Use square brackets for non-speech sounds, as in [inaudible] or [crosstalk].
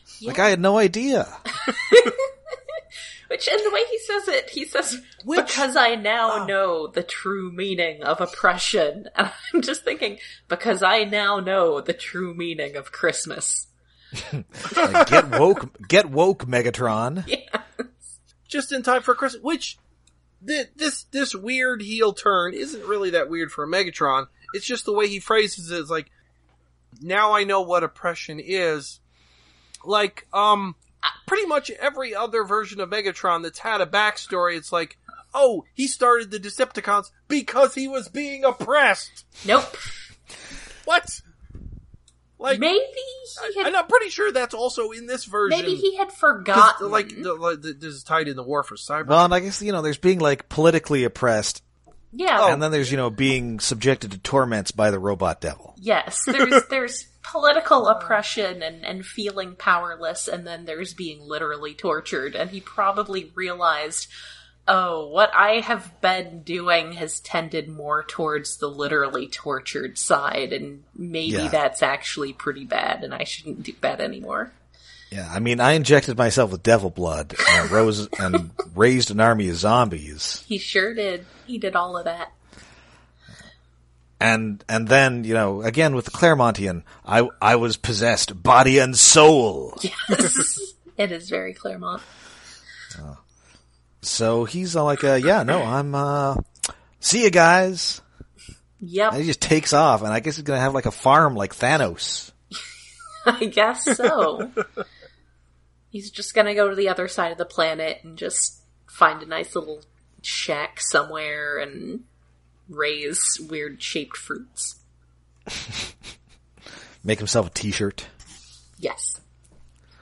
Like I had no idea. Which, and the way he says it, he says, Which- Ah. because I now know the true meaning of oppression. [laughs] And I'm just thinking, because I now know the true meaning of Christmas. Like, get woke, get woke, Megatron. just in time for Christmas. Which th- this this weird heel turn isn't really that weird for Megatron. It's just the way he phrases it. It's like, now I know what oppression is. Like, um, pretty much every other version of Megatron that's had a backstory, it's like, oh, he started the Decepticons because he was being oppressed. Nope. [laughs] What? Like, Maybe he had, and I'm pretty sure that's also in this version. maybe he had 'Cause, forgotten. like, the, like, the- this is tied in the war for Cyber. Well, and I guess you know, there's being like politically oppressed, Oh, yeah. and then there's you know being subjected to torments by the robot devil. Yes, there's there's political oppression and, and feeling powerless, and then there's being literally tortured. And he probably realized, oh, what I have been doing has tended more towards the literally tortured side, and maybe Yeah. that's actually pretty bad, and I shouldn't do that anymore. Yeah, I mean, I injected myself with devil blood and I rose and raised an army of zombies. He sure did. He did all of that. and and then you know again with the Claremontian, I I was possessed body and soul. [laughs] Yes. it is very Claremont. So he's all like, uh, yeah, no, I'm. uh See you guys. And Yep, he just takes off, and I guess he's gonna have like a farm like Thanos. [laughs] I guess so. He's just gonna go to the other side of the planet and just find a nice little shack somewhere and raise weird shaped fruits. Make himself a T-shirt. Yes.